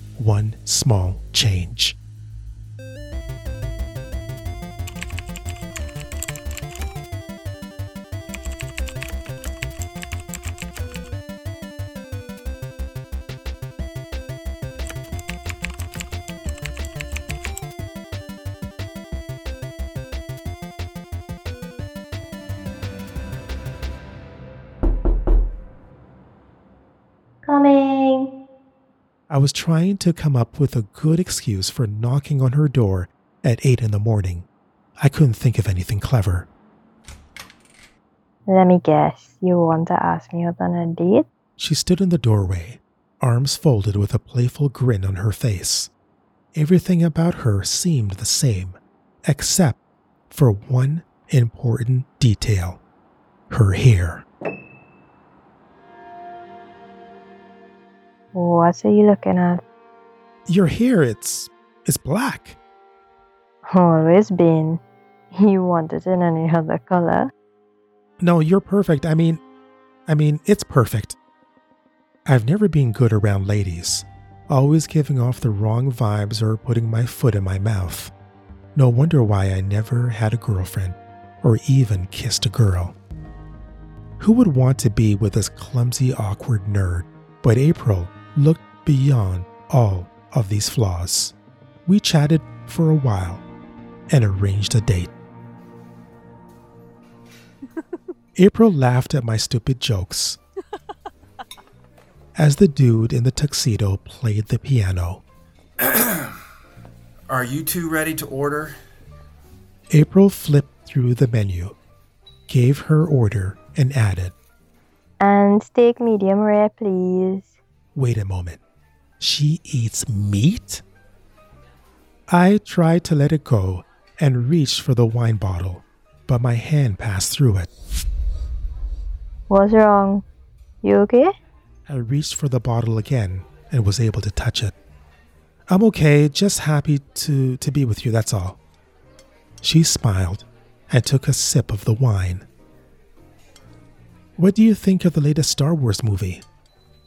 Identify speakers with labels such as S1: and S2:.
S1: One small change. I was trying to come up with a good excuse for knocking on her door at 8 in the morning. I couldn't think of anything clever.
S2: Let me guess. You want to ask me out on a date?
S1: She stood in the doorway, arms folded with a playful grin on her face. Everything about her seemed the same, except for one important detail her hair.
S2: What are you looking at?
S1: Your hair, it's. it's black.
S2: Always oh, been. You want it in any other color?
S1: No, you're perfect. I mean, I mean, it's perfect. I've never been good around ladies, always giving off the wrong vibes or putting my foot in my mouth. No wonder why I never had a girlfriend or even kissed a girl. Who would want to be with this clumsy, awkward nerd? But April looked beyond all of these flaws. We chatted for a while and arranged a date. April laughed at my stupid jokes as the dude in the tuxedo played the piano.
S3: Are you two ready to order?
S1: April flipped through the menu, gave her order, and added,
S2: And steak medium rare, please.
S1: Wait a moment. She eats meat? I tried to let it go and reached for the wine bottle, but my hand passed through it.
S2: What's wrong? You okay?
S1: I reached for the bottle again and was able to touch it. I'm okay, just happy to, to be with you, that's all. She smiled and took a sip of the wine. What do you think of the latest Star Wars movie?